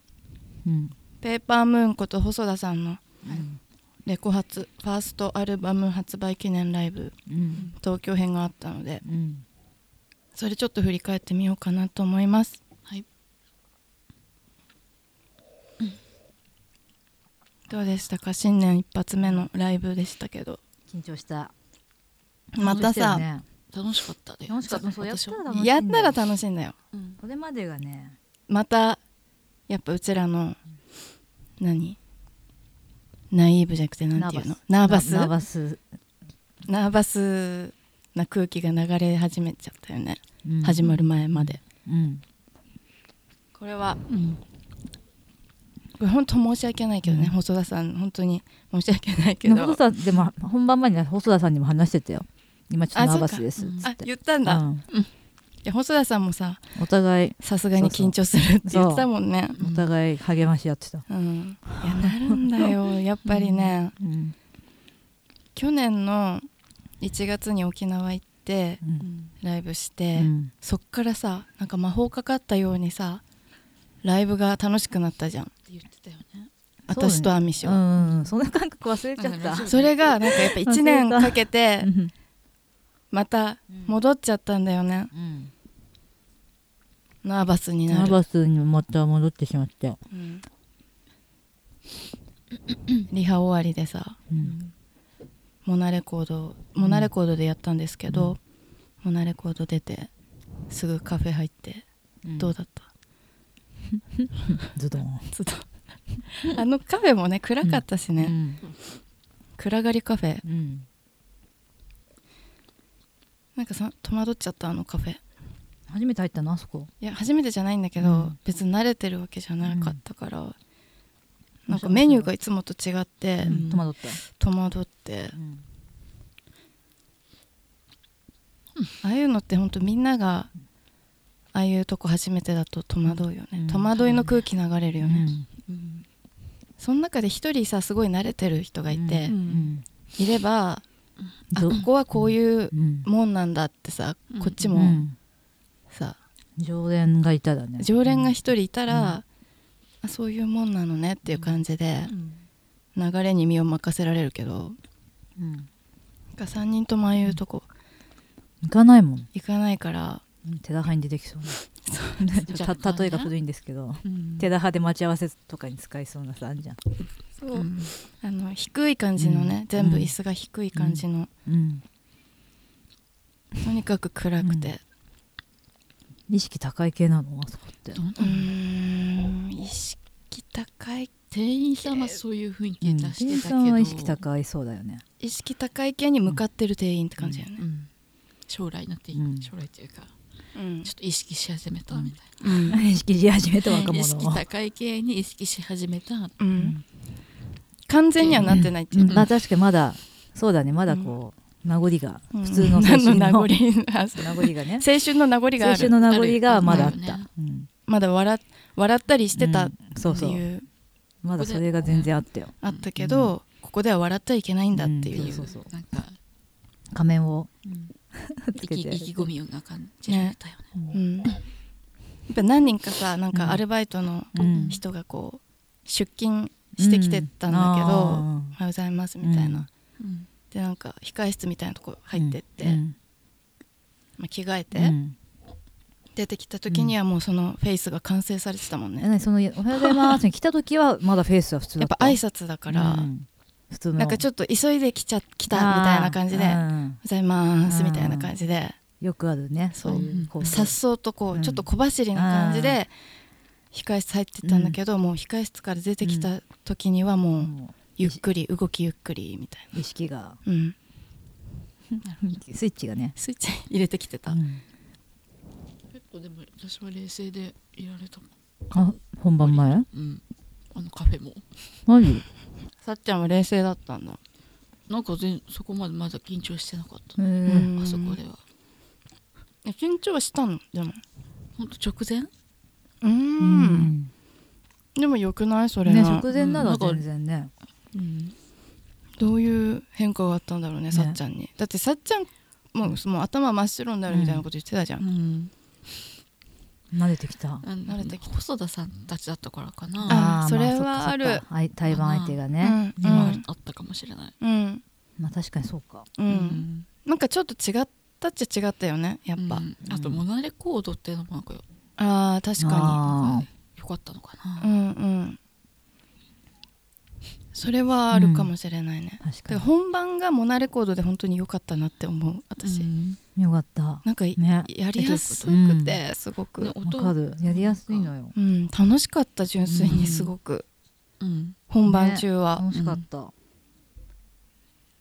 うんペーパームーンこと細田さんのうんレコ発ファーストアルバム発売記念ライブうん東京編があったのでうんそれちょっと振り返ってみようかなと思いますはいどうでしたか新年一発目のライブでしたけど緊張したまたさ、緊張したよね楽しかったね楽しかったそうやっ私たはら楽しいんだよやったら楽しいんだようんこれまでがねまたやっぱうちらの何ナイーブじゃなくてなんていうのナーバスナーバス、ナーバスな空気が流れ始めちゃったよね、うん始まる前までうんこれはうんこれ本当申し訳ないけどね、うん細田さん本当に申し訳ないけでも 細ど田でも本番前に細田さんにも話してたよ今ちょっとナーバスですあそっつあって言ったんだ、ういんや細田さんもさお互いさすがに緊張するって言ってたもんねうんお互い励まし合ってた、うんいやなるんだ よやっぱりね、うん去年の1月に沖縄行ってうんうんライブしうて、んそっからさなんか魔法かかったようにさライブが楽しくなったじゃんって言ってたよねそうね私とアミシうは、んうんそんな感覚忘れちゃったうんそれがなんかやっぱ1年かけてうんまた戻っちゃったんだよねうんナーバスにナなーる、バスにまた戻ってしまったよ、うんリハ終わりでさうんモナレコードモナレコードでやったんですけど、モナレコード出てすぐカフェ入ってうんどうだった、 ズドンちょっとあのカフェもね暗かったしね、うん暗がりカフェうんなんかさ戸惑っちゃったあのカフェい初めて入ったのあそこや初めてじゃないんだけど、うん別に慣れてるわけじゃなかったから、なんかメニューがいつもと違って、うん戸惑った、戸惑ってああいうのってほんとみんながああいうとこ初めてだと戸惑うよね、うん戸惑いの空気流れるよね、うんうんその中で一人さすごい慣れてる人がいて、うんいればあどここはこういううんもんなんだってさ、うんこっちでもも、さ、常連がいただね常連が一人いたら、あそういうもんなのねっていう感じでうん流れに身を任せられるけどうんなんか3人ともああいうとこ行かないもん行かないから手だはに出てきそうなちょっ とた例えが古いんですけどうん手だはで待ち合わせとかに使いそうなさあんじゃんうんあの低い感じのね、うん全部椅子が低い感じの、うんとにかく暗くて意識高い系なのあそこってどうなのうーん意識高い店員さんはそういう雰囲気出してたけど、店員さんは意識高いそうだよね意識高い系に向かってる店員って感じだようね、ん将来の店員、うん将来というかうんちょっと意識し始めたみたい意識し始めたな、若意者識は高い系に意識し始めたうん完全にはなってないっていうう、んまあ確かにまだそうだねまだこう名残がうん普通の青何の春の名名残残 あそうがね青春の名残が青あ春るの名残がまだあっあたるようんまだ笑笑ったりしてたうっんてそうそういうまだそれが全然あったよあったけど、ここでは笑っちゃいけないんだっていう,、うんそうそうなんか、仮面をうん、 つ意け気て意気込みな感じだったよねうんやっぱ何人かさなんかアルバイトのうん人がこう、出勤してきてたんだけど「うおんはようございます」みたいな、うんうんでなんか控室みたいなとこ入ってって、うんまあ、着替えて、うん出てきた時にはもうそのフェイスが完成されてたもんね、え何その「おはようございます」に来た時はまだフェイスは普通やだっっぱた挨拶拶だから、普通のなんかちょょっっと急いで来ちゃ来たみたいな感じで「おはようございます」みたいな感じでよくあるねそういこさっそうとこううんちょっと小走りな感じで控室入ってったんだけど、もう控室から出てきた時にはもうもゆっくり動きゆっくりみたいう意識がな、うん、スイッチがねスイッチ入れてきてた、うん結構でも私は冷静でいられたもん、あ本番前うん、あのカフェもマジさっちゃんは冷静だったんだなんか全そこまでまだ緊張してなかったうな、んあそこではえ緊張したのでもほんと直前うんうんでもよくないそれねが、食前ならうんなんか全然ねうんどういう変化があったんだろうねねさっちゃんにだってさっちゃんもうもう頭真っ白になるみたいなこと言ってたじゃん、うん、慣れてきたあの慣れてき細田さんたちだったからかなあーそれはまそっかそっかあるあい対バン相手がねうんうのはんあったかもしれない、うんまあ確かにそうかうん、なんかちょっと違ったっちゃ違ったよねやっぱ、うんあとモナレコードっていうのもなんかよあー確かあよかったのかな、にうんうんそれはあるかもしれないね、ー確だからか本番がモナレコードで本当に良かったなって思う私、うんによかったなんかい、ねやりやすえどういうこくとてすごく、ねわかるやりやすいのようん、楽しかった純粋にすごく、うん、本番中は、楽しかった